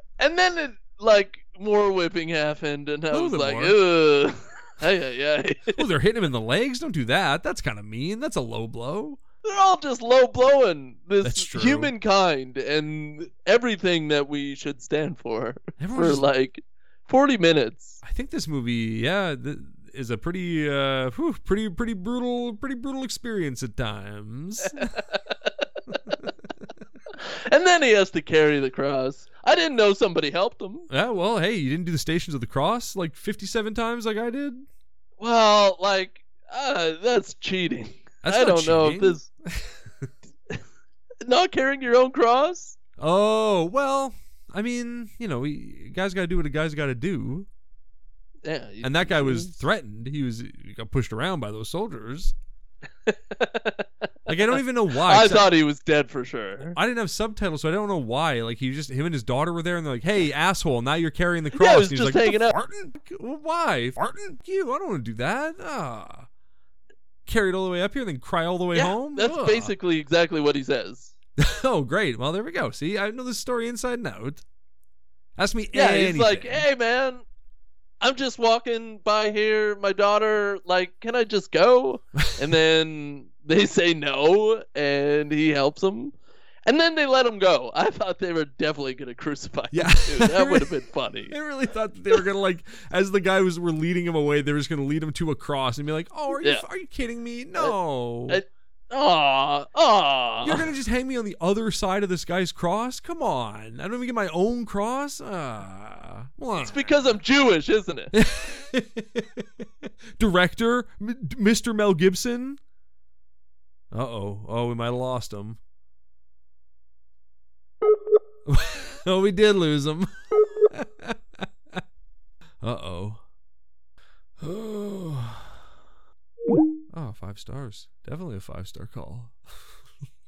And then it like more whipping happened, and I A was little like, bit ugh. Hey, hey, hey. Oh, they're hitting him in the legs. Don't do that. That's kind of mean. That's a low blow. They're all just low blowing That's this true. humankind and everything that we should stand for Everyone's for just- like 40 minutes. I think this movie, yeah, th- is a pretty, uh, whew, pretty, pretty brutal, pretty brutal experience at times. And then he has to carry the cross. I didn't know somebody helped him. yeah, well, hey, you didn't do the Stations of the Cross like 57 times like I did. Well, like, uh, that's cheating. That's I not don't know if cheating. this. Not carrying your own cross? Oh well, I mean, you know, we, guys got to do what a guy's got to do, Yeah. you- and that guy was threatened. He was he got pushed around by those soldiers. Like I don't even know why. I 'cause thought he was dead for sure. I didn't have subtitles, so I don't know why. Like he just him and his daughter were there, and they're like, "Hey, asshole! Now you're carrying the cross." Yeah, it was and he's like, just "What hanging the out. Farting? Well, Why farting? Fuck You? I don't want to do that. Ah. Carry it all the way up here, and then cry all the way Yeah, home. That's Ugh. basically exactly what he says. oh, great. Well, there we go. See, I know this story inside and out. Ask me Yeah, anything. he's like, hey, man, I'm just walking by here. My daughter, like, can I just go? and then they say no, and he helps them. And then they let him go. I thought they were definitely going to crucify Yeah. him. Too. That would have been funny. I really thought that they were gonna like, as the guy was were leading him away, they were just gonna lead him to a cross and be like, "Oh, are you Yeah. are you kidding me? No, I- uh-uh. Aw, aw. You're gonna just hang me on the other side of this guy's cross? Come on! I don't even get my own cross. Ah, It's because I'm Jewish, isn't it? director M- Mr. Mel Gibson. Uh oh. Oh, we might have lost him. oh, we did lose him. uh oh. Oh, five stars. Definitely a five star call.